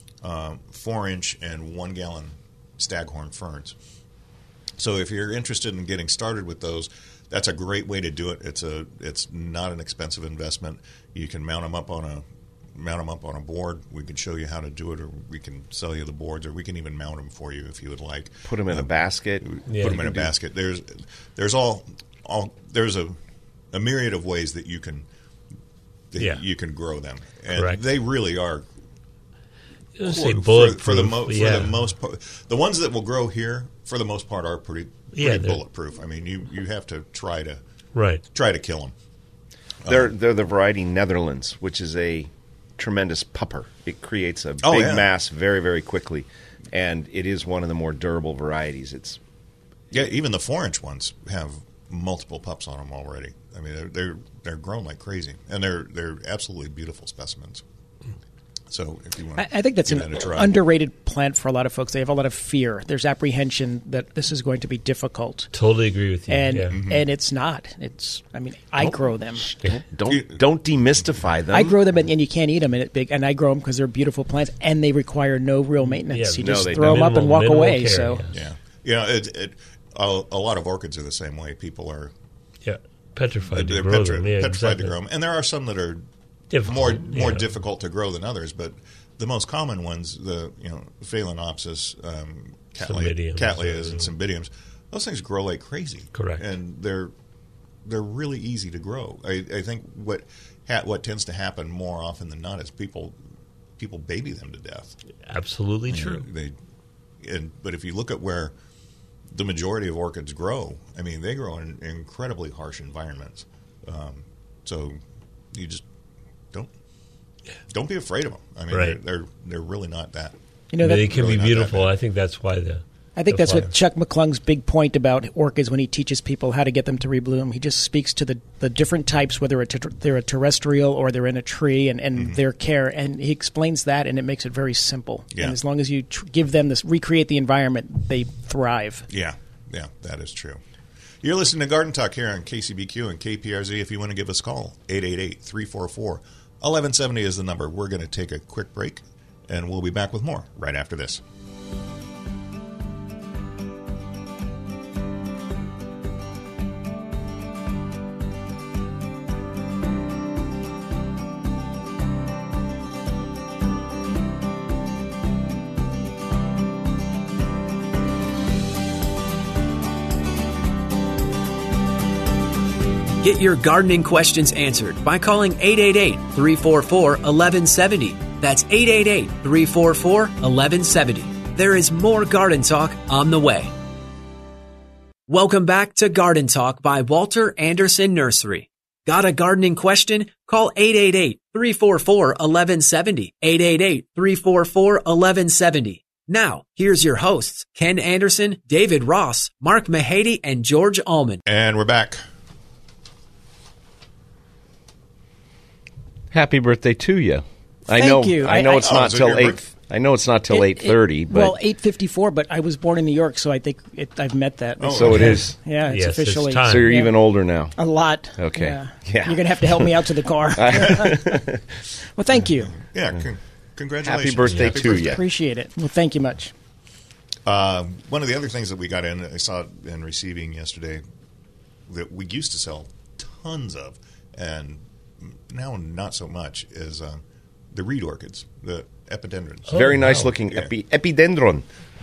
um, four inch and one gallon staghorn ferns. So if you're interested in getting started with those, that's a great way to do it. It's a it's not an expensive investment. You can mount them up on a mount 'em up on a board. We can show you how to do it, or we can sell you the boards, or we can even mount them for you if you would like. Put them in a basket. Yeah, Put them you in a can do- basket. There's there's all all there's a a myriad of ways that you can that Yeah. you can grow them, and Correct. they really are It was say for- bulletproof. for the mo- yeah. for the most part. The ones that will grow here, for the most part, are pretty, pretty Yeah, they're- bulletproof. I mean, you, you have to try to Right. try to kill them. They're they're the variety Netherlands, which is a tremendous pupper. It creates a Oh, big yeah. mass very very quickly, and it is one of the more durable varieties. It's Yeah, even the four inch ones have multiple pups on them already. I mean, they're they're, they're grown like crazy, and they're they're absolutely beautiful specimens. So if you want, I, I think that's give an that a try. underrated plant for a lot of folks. They have a lot of fear. There's apprehension that this is going to be difficult, Totally agree with you. and yeah. Mm-hmm. Mm-hmm. and it's not. It's I mean I grow them. don't don't demystify them. I grow them and, and you can't eat them, and it big. And I grow them because they're beautiful plants, and they require no real maintenance. Yeah, you no, just they throw them up and Minimal- walk minimal away. care, so yeah. yeah, yeah, it, it, a, a lot of orchids are the same way. People are Yeah. Petrified to they're grow petri- them. Yeah, petrified exactly. to grow them, and there are some that are Difficult, more yeah. more difficult to grow than others, but the most common ones, the you know phalaenopsis, um, cattleya, Cymbidiums. cattleyas, and cymbidiums, those things grow like crazy. Correct. and they're they're really easy to grow. I, I think what ha- what tends to happen more often than not is people people baby them to death. Absolutely true. They and but if you look at where the majority of orchids grow, I mean they grow in incredibly harsh environments. Um, so you just don't don't be afraid of them. I mean Right. they're, they're they're really not that. you know they that, can really be not that beautiful. bad. I think that's why the. I think the that's what flowers- Chuck McClung's big point about orchids when he teaches people how to get them to rebloom. He just speaks to the, the different types, whether a ter- they're a terrestrial or they're in a tree, and, and their care. And he explains that, and it makes it very simple. Yeah. And as long as you tr- give them this, recreate the environment, they thrive. Yeah, yeah, that is true. You're listening to Garden Talk here on KCBQ and KPRZ. If you want to give us a call, 888 344 1170 is the number. We're going to take a quick break and we'll be back with more right after this. Get your gardening questions answered by calling 888 344 1170. That's 888 344 1170. There is more garden talk on the way. Welcome back to Garden Talk by Walter Anderson Nursery. Got a gardening question? Call 888-344-1170. 888-344-1170. Now, here's your hosts, Ken Anderson, David Ross, Mark Mahady, and George Allman. And we're back. Happy birthday to you. I Thank know. you. I I- know I- it's Oh, not is it till your eight. birth- I know it's not till It- eight thirty, it- but well, eight fifty-four. But I was born in New York, so I think it, I've met that. Oh, so it is. Yeah, it's Yes, it's officially time. So you're Yeah. even older now. a lot. Okay. Yeah. Yeah. You're gonna have to help me out to the car. well, thank you. Yeah, con- congratulations. Happy birthday to birthday. ya. Appreciate it. Well, thank you much. Uh, one of the other things that we got in, I saw it in receiving yesterday, that we used to sell tons of, and now not so much, is um, the reed orchids, the epidendrons. Very Oh, nice wow. looking Yeah. epi- epidendron.